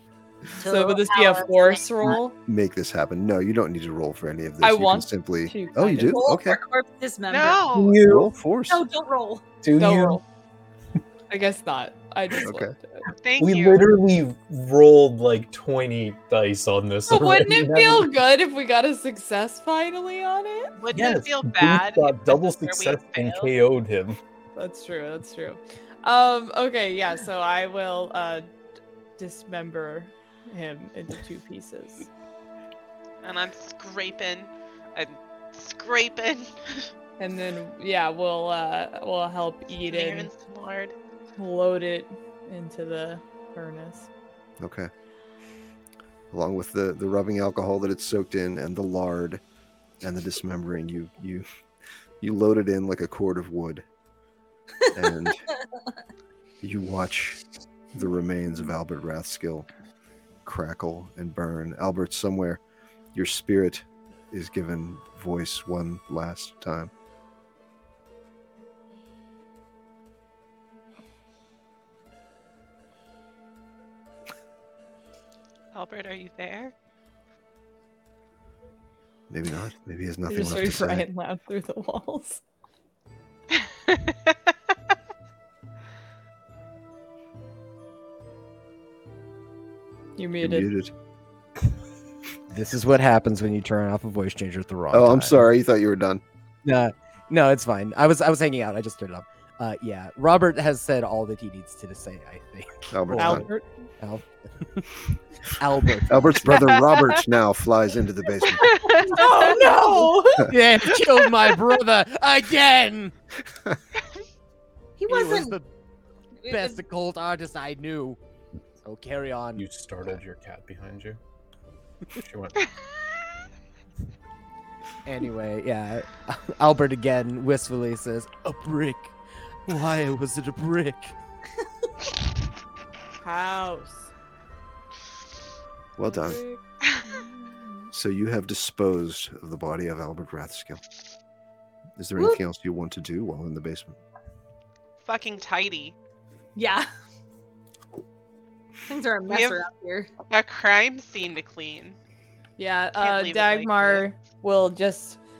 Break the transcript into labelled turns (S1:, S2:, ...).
S1: So would this be a force roll?
S2: make this happen. No, you don't need to roll for any of this.
S1: I
S2: you can
S1: want
S2: simply.
S1: to
S2: Oh, you
S1: kind of
S2: do.
S3: roll
S2: Okay.
S3: for corpse dismember.
S4: No!
S2: Roll force.
S3: no, don't roll.
S5: Do
S1: No roll. I guess not. I just
S2: Okay.
S1: looked at it.
S4: Thank
S5: We
S4: you.
S5: literally rolled like 20 dice on this.
S1: But wouldn't
S5: already.
S1: it feel good if we got a success finally on it?
S4: Wouldn't
S5: Yes,
S4: it feel
S5: Booth
S4: bad?
S5: got
S4: if this
S5: double
S4: is where we
S5: success and
S4: failed?
S5: KO'd him.
S1: That's true. That's true. Um. Okay. Yeah. So I will uh dismember him into two pieces.
S4: And I'm scraping. I'm scraping.
S1: And then yeah, we'll uh we'll help Eden
S4: Smearing some lard.
S1: load it into the furnace.
S2: Okay. Along with the the rubbing alcohol that it's soaked in, and the lard, and the dismembering, you you you load it in like a cord of wood, and you watch the remains of Albert Rathskill crackle and burn. Albert, somewhere, your spirit is given voice one last time.
S4: Albert, are you there?
S2: Maybe not. Maybe he has
S1: They're
S2: nothing
S1: just
S2: left
S1: sort
S2: to
S1: of
S2: say.
S1: crying loud through the walls. You're
S2: You're
S1: muted.
S2: muted.
S6: This is what happens when you turn off a voice changer at the wrong
S2: Oh, I'm
S6: time.
S2: sorry. You thought you were done.
S6: No, no, it's fine. I was I was hanging out. I just turned it off. Uh, yeah, Robert has said all that he needs to say. I think
S2: Albert's
S6: Al-
S2: done.
S1: Albert.
S6: Al- Albert.
S2: Albert's brother Robert now flies into the basement.
S1: Oh no!
S6: They killed my brother again.
S3: He
S6: He was
S3: wasn't.
S6: the best occult artist I knew. So carry on.
S5: You startled your cat behind you. She went,
S6: Anyway, yeah, Albert again wistfully says, "A brick. Why was it a brick?"
S1: House.
S2: Well done. So you have disposed of the body of Albert Rathskill. Is there
S3: Whoop.
S2: anything else you want to do while in the basement?
S4: Fucking tidy.
S3: Yeah. Things are a mess
S4: have-
S3: around here.
S4: A crime scene to clean.
S1: Yeah,
S4: Can't
S1: uh,
S4: leave it like
S1: Dagmar will just